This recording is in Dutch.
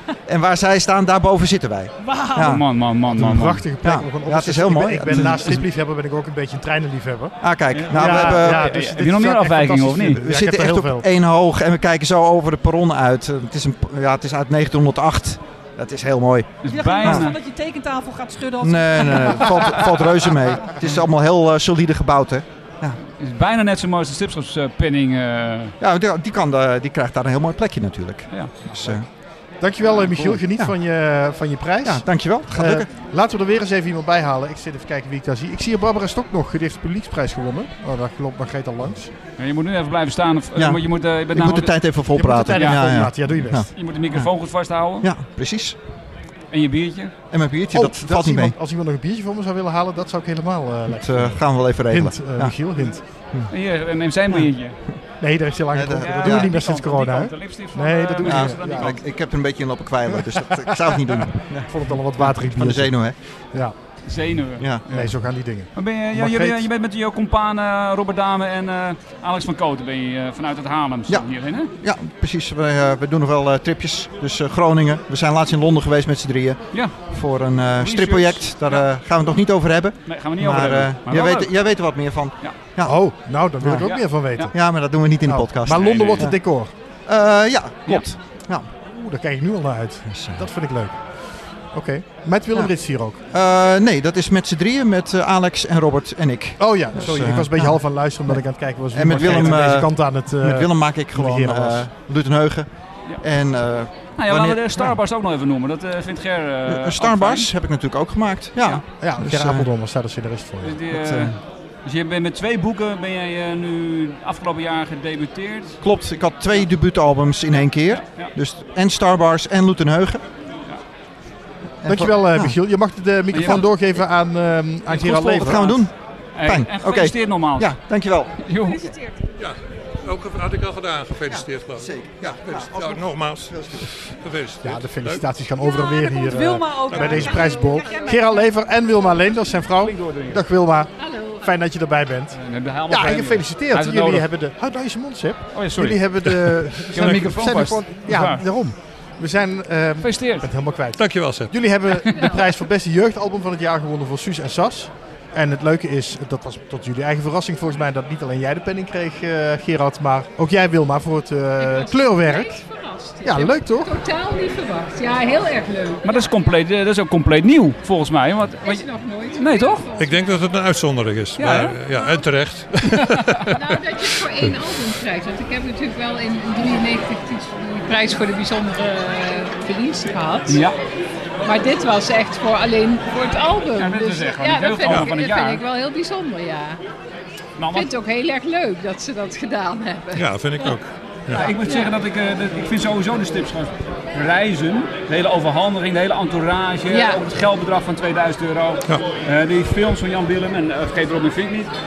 En waar zij staan, daarboven zitten wij. Wauw. Ja. Oh, Man, man, man, man. een man. prachtige plek. Ja. om een Ja, het opzet- is heel ik ben- mooi. Ik Het ben is- naast stripliefhebber ben ik ook een beetje een treinenliefhebber. Ah, kijk. Nou, we Ja, hebben, ja, dus Heb dit je nog meer zou ik echt afwijkingen, fantastisch of niet? vinden. We Ja, ik heb zitten er echt heel op veel. één hoog en we kijken zo over de perron uit. Eh, Het is, een, ja, het is uit 1908. Dat is heel mooi. Dus Je dacht bijna. niet dat je tekentafel gaat schudden als Nee, nee, nee. Het valt, het valt reuze mee. Het is allemaal heel eh, solide gebouwd, hè. is bijna net zo mooi als de Stipschapspenning. eh Ja, die, die kan, eh, die krijgt daar een heel mooi plekje natuurlijk. Ja. Dus, eh, Dankjewel, eh, Michiel. Geniet Ja. van, je, eh, van je prijs. ja, dankjewel. Het gaat Eh, lukken. laten we er weer eens even iemand bij halen. Ik zit even kijken wie ik daar zie. Ik zie hier Barbara Stok nog. Die heeft de publieksprijs gewonnen. Oh, daar loopt Margreet al langs. Je ja, je moet nu even blijven staan. Of, eh, Ja. je moet- je, moet, eh, je, bent ik moet de namelijk- tijd even moet het volpraten. uiteindelijk ja, gewoon ja. laten. Ja, doe je best. je moet de microfoon goed vasthouden. ja, precies. En je biertje? En mijn biertje, Oh, dat valt niet iemand, mee. Als iemand nog een biertje voor me zou willen halen, dat zou ik helemaal eh lekker Dat eh, gaan we wel even regelen. Hint, eh, Ja. Michiel, hint. Hier, neem zijn biertje. Nee, daar heeft hij lang Nee, gekomen. dat- Dat ja, doen we die niet meer sinds corona. hè? Nee, dat doen we Ja, niet. ja, Ja. ik, ik heb er een beetje in lopen kwijlen, dus dat, ik zou het niet doen. Ik vond het allemaal wat waterig Van de biertje. zenuw, hè? Ja, Zenuwen. Ja. nee, zo gaan die dingen. Maar ben je, ja, Margreet. jullie- eh, je bent met jouw compaan eh, Robert Dame en eh, Alex van Kooten ben je, eh, vanuit het Haarlem Ja. hierin, hè? Ja, precies. We, eh, we doen nog wel eh, tripjes. Dus eh, Groningen. We zijn laatst in Londen geweest met z'n drieën. Ja. Voor een eh, stripproject. Daar eh, gaan we het nog niet over hebben. Nee, gaan we niet over Maar, hebben. eh, jij, wel weet, leuk. jij weet er wat meer van. Oh, nou, daar wil ik ook Ja. meer van weten. Ja. Ja, maar dat doen we niet in de Nou, podcast. Maar Nee, Londen nee, wordt het decor. Eh, ja, klopt. Oeh, daar kijk ik nu al naar uit. Dus, eh, Dat vind ik leuk. Oké, met Willem Ja. Rits hier ook. eh, nee, dat is met z'n drieën. Met eh, Alex en Robert en ik. Oh ja, sorry. eh, ik was een beetje ja. half aan het luisteren omdat ik aan het kijken was. wie En met Margreet Willem, aan deze eh, kant aan het... eh, met Willem maak ik gewoon Regeren was. eh Lutenheugen. Ja. En eh, Nou ja, laten we wanneer- de Starbucks ook nog even noemen. Dat eh, vindt Ger eh, een ook Starbars heb ik natuurlijk ook gemaakt. Ja. Ja. Ja, Dus, Gerard eh, Apeldoorn was daar de rest voor. fijn. je. Dus, die, Dat, eh, eh, dus je bent met twee boeken ben jij eh, nu afgelopen jaar gedebuteerd. Klopt, ik had twee debuutalbums in één keer. Ja. Dus en Starbars en Lutenheugen. En Dankjewel, eh, Ja. Michiel. Je mag de microfoon Ja. doorgeven aan, ehm aan Gerard volgen. Lever. Wat gaan we doen? Hey, Fijn, En oké. gefeliciteerd nogmaals. Ja, dankjewel. Joh. Gefeliciteerd. Ook had ik al gedaan. Gefeliciteerd, geloof ik. Zeker. Ja, Gefeliciteerd. Ja, nogmaals. Gefeliciteerd. Nou, Ja, de Leuk. felicitaties gaan over en weer daar komt hier eh, Wilma ook bij aan. deze Ja, prijsbol. kijk jij mee. Gerard Lever en Wilma Leen, dat is zijn vrouw. Dag Wilma, fijn dat je erbij bent. We hebben helemaal Ja, en geen- Hij gefeliciteerd. heeft het Jullie nodig. hebben de... Hou nou eens je mond, Sip. Oh ja, sorry. Jullie hebben de... zijn de microfoon zijn er vast. gewoon- Dat Ja, is waar. daarom. We zijn... ehm, ik ben Gefeliciteerd. het helemaal kwijt. Dankjewel, Seb. Jullie hebben de prijs voor beste jeugdalbum van het jaar gewonnen voor Suus en Sas. En het leuke is, dat was tot jullie eigen verrassing volgens mij, dat niet alleen jij de penning kreeg, eh, Gerard, maar ook jij Wilma voor het eh, kleurwerk. Echt verrast. Ja, leuk toch? Totaal niet verwacht. Ja, heel erg leuk. Maar dat is, compleet, eh, dat is ook compleet nieuw, volgens mij. Want, Dat want is nog nooit. Nee, toch? Ik denk dat het een uitzondering is. Ja, maar, eh, ja en terecht. Nou, dat je het voor één album krijgt. Want ik heb natuurlijk wel in 93 die prijs voor de bijzondere eh, verdiensten gehad. ja. Maar dit was echt voor alleen voor het album. Ja, dit is Dus, echt wel ja, een dat vind, jeugdalbum ik, van het dat jaar. vind ik wel heel bijzonder, ja. Ik Nou, want- vind het ook heel erg leuk dat ze dat gedaan hebben. Ja, vind ik ook. Ja, ik moet zeggen dat ik, eh, dat- ik vind sowieso de stipschrift reizen, de hele overhandeling, de hele entourage, Ja. ook het geldbedrag van 2000 euro, eh, die films van Jan Willem en eh, vergeet Robin Fink niet.